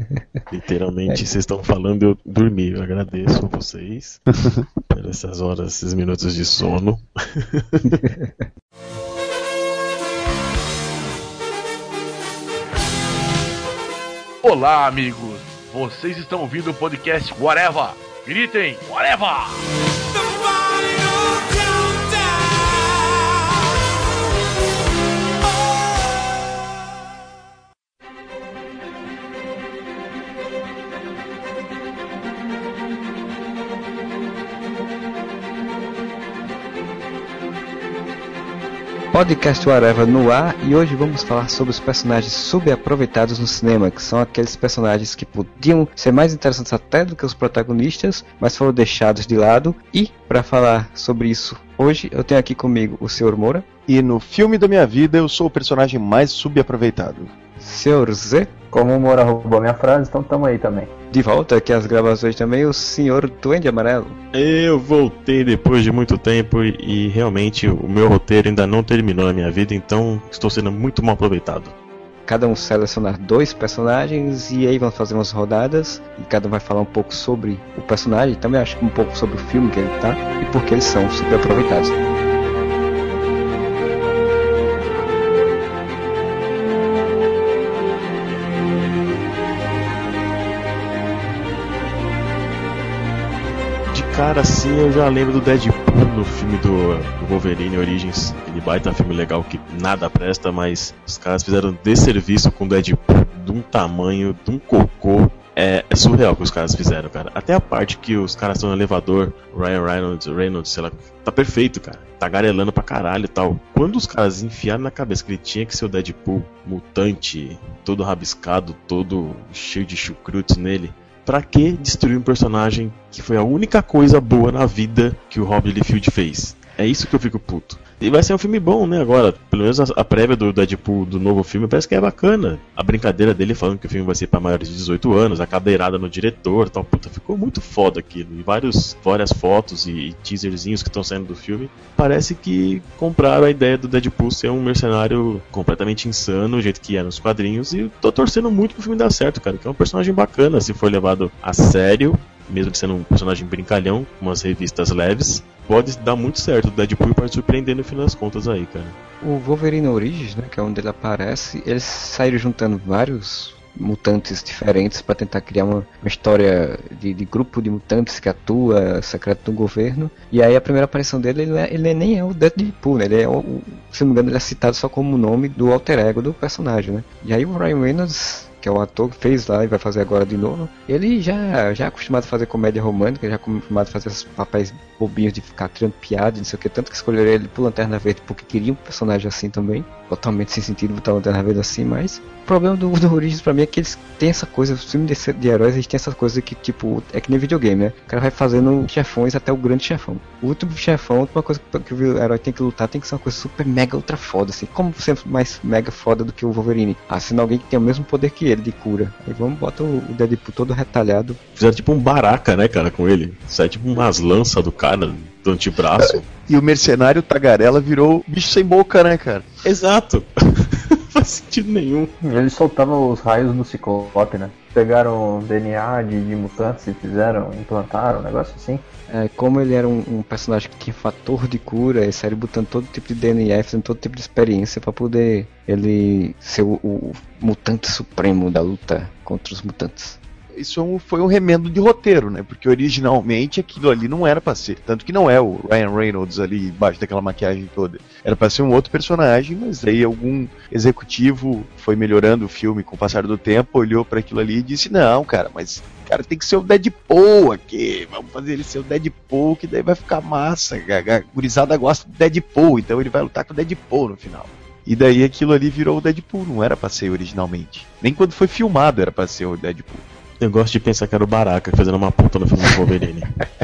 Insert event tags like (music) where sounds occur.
Literalmente, vocês estão falando, eu dormi. Eu agradeço a vocês (laughs) por essas horas, esses minutos de sono. (laughs) Olá, amigos! Vocês estão ouvindo o podcast Whatever! Gritem, Whatever! Podcast Whatever no ar e hoje vamos falar sobre os personagens subaproveitados no cinema, que são aqueles personagens que podiam ser mais interessantes até do que os protagonistas, mas foram deixados de lado. E para falar sobre isso hoje, eu tenho aqui comigo o Sr. Moura. E no filme da minha vida eu sou o personagem mais subaproveitado. Sr. Z. Como o Moura roubou minha frase, então tamo aí também. De volta aqui às gravações também, o Sr. Duende Amarelo. Eu voltei depois de muito tempo e, realmente o meu roteiro ainda não terminou na minha vida, então estou sendo muito mal aproveitado. Cada um selecionar dois personagens e aí vamos fazer umas rodadas e cada um vai falar um pouco sobre o personagem, também acho que um pouco sobre o filme que ele tá e porque eles são subaproveitados. De cara assim eu já lembro do Deadpool no filme do, do Wolverine Origins. Aquele baita filme legal que nada presta, mas os caras fizeram desserviço com o Deadpool de um tamanho, de um cocô. É, é surreal o que os caras fizeram, cara. Até a parte que os caras estão no elevador, Ryan Reynolds, Reynolds, sei lá, tá perfeito, cara. Tá garelando pra caralho e tal. Quando os caras enfiaram na cabeça que ele tinha que ser o Deadpool, mutante, todo rabiscado, todo cheio de chucrutes nele, Pra que destruir um personagem que foi a única coisa boa na vida que o Rob Liefeld fez? É isso que eu fico puto. E vai ser um filme bom, né? Agora, pelo menos a, prévia do Deadpool do novo filme parece que é bacana. A brincadeira dele falando que o filme vai ser para maiores de 18 anos, a cadeirada no diretor tal. Puta, ficou muito foda aquilo. E vários, várias fotos e, e teaserzinhos que estão saindo do filme. Parece que compraram a ideia do Deadpool ser um mercenário completamente insano, o jeito que é nos quadrinhos. E tô torcendo muito pro filme dar certo, cara. Que é um personagem bacana se for levado a sério mesmo sendo um personagem brincalhão, umas revistas leves, pode dar muito certo. O Deadpool pode surpreender no fim das contas aí, cara. O Wolverine Origins, né, que é onde ele aparece, eles saíram juntando vários mutantes diferentes para tentar criar uma, uma história de, de, grupo de mutantes que atua secreto do governo. E aí a primeira aparição dele, ele, é, ele nem é o Deadpool, né? Ele é o, se não me engano, ele é citado só como o nome do alter ego do personagem, né? E aí o Ryan Reynolds que é o ator que fez lá e vai fazer agora de novo, ele já, já é acostumado a fazer comédia romântica, já é acostumado a fazer esses papéis bobinhos de ficar tirando piada, não sei o que, tanto que escolheram ele pro Lanterna Verde porque queria um personagem assim também, totalmente sem sentido botar o Lanterna Verde assim, mas o problema do, do Origins pra mim é que eles têm essa coisa, os filmes de, de heróis, eles têm essa coisa que, tipo, é que nem videogame, né? O cara vai fazendo chefões até o grande chefão. O último chefão, a última coisa que o herói tem que lutar tem que ser uma coisa super mega ultra foda, assim. Como sempre mais mega foda do que o Wolverine? Ah, sendo alguém que tem o mesmo poder que ele, de cura. Aí vamos botar o Deadpool todo retalhado. Fizeram tipo um baraca, né, cara, com ele. Sai tipo umas lanças do cara do antebraço. (laughs) E o mercenário Tagarela virou bicho sem boca, né, cara? Exato. (laughs) faz sentido nenhum. Ele soltava os raios no ciclope, né? Pegaram DNA de, de mutantes e fizeram, implantaram, um negócio assim. É, como ele era um, um, personagem que tinha fator de cura, ele saiu botando todo tipo de DNA, fazendo todo tipo de experiência para poder ele ser o, o, mutante supremo da luta contra os mutantes isso foi um remendo de roteiro, né? Porque originalmente aquilo ali não era pra ser. Tanto que não é o Ryan Reynolds ali embaixo daquela maquiagem toda. Era pra ser um outro personagem, mas aí algum executivo foi melhorando o filme com o passar do tempo, olhou para aquilo ali e disse: Não, cara, mas cara tem que ser o Deadpool aqui. Vamos fazer ele ser o Deadpool, que daí vai ficar massa. A gurizada gosta do Deadpool, então ele vai lutar com o Deadpool no final. E daí aquilo ali virou o Deadpool, não era pra ser originalmente. Nem quando foi filmado era pra ser o Deadpool. Eu gosto de pensar que era o Baraka fazendo uma puta no filme do Wolverine.